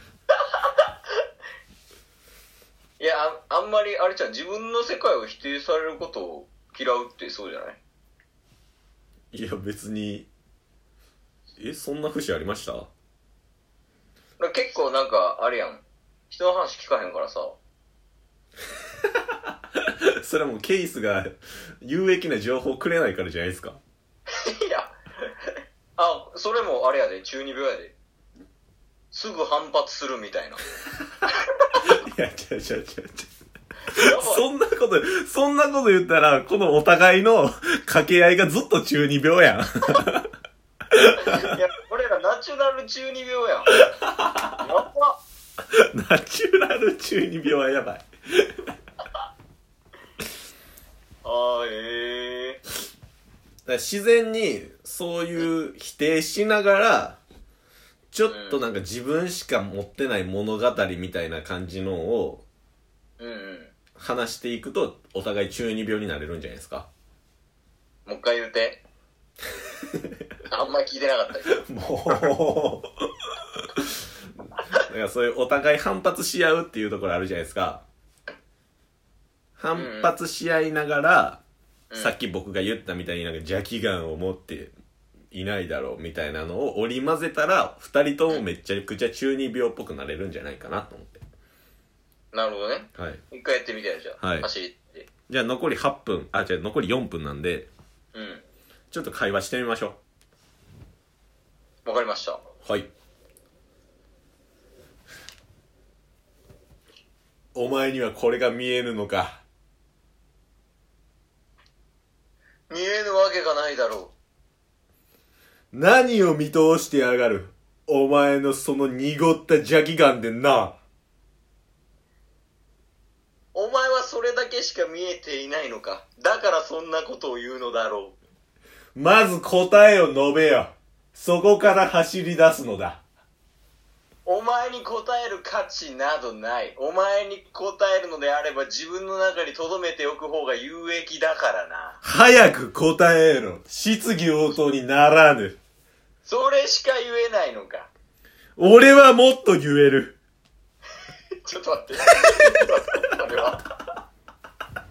いや、ああんまり、あれちゃん、自分の世界を否定されることを嫌うってそうじゃないいや、別に。え、そんな節ありましただから結構なんか、あれやん。人の話聞かへんからさ。それはもうケイスが有益な情報をくれないからじゃないですか。 いや、あ、それもあれやで、中二病やで。すぐ反発するみたいな。いや、違う違う違う違う。やばい そんなこと、そんなこと言ったら、このお互いの 掛け合いがずっと中二病やん。いや、俺らナチュラル中二病やん。やばっナチュラル中二病はやばい。あー、ええだから自然にそういう否定しながらちょっとなんか自分しか持ってない物語みたいな感じのをうんうん。話していくとお互い中二病になれるんじゃないですかもう一回言うて。あんまり聞いてなかったけど。もう だからそういうお互い反発し合うっていうところあるじゃないですか反発し合いながら、うんさっき僕が言ったみたいになんか邪気眼を持っていないだろうみたいなのを織り交ぜたら二人ともめっちゃくちゃ中二病っぽくなれるんじゃないかなと思ってなるほどね。はい一回やってみてよ、じゃあ。はい走りって。じゃあ残り8分あじゃあ残り4分なんでうん。ちょっと会話してみましょわかりました。うはいお前にはこれが見えぬのか見えぬわけがないだろ何を見通してやがるお前のその濁った邪気眼でな。う。お前はそれだけしか見えていないのか。だからそんなことを言うのだろう。まず答えを述べよ。そこから走り出すのだ。お前に答える価値などない。お前に答えるのであれば自分の中に留めておく方が有益だからな。早く答えろ。質疑応答にならぬ。それしか言えないのか。俺はもっと言える。ちょっと待って。それは。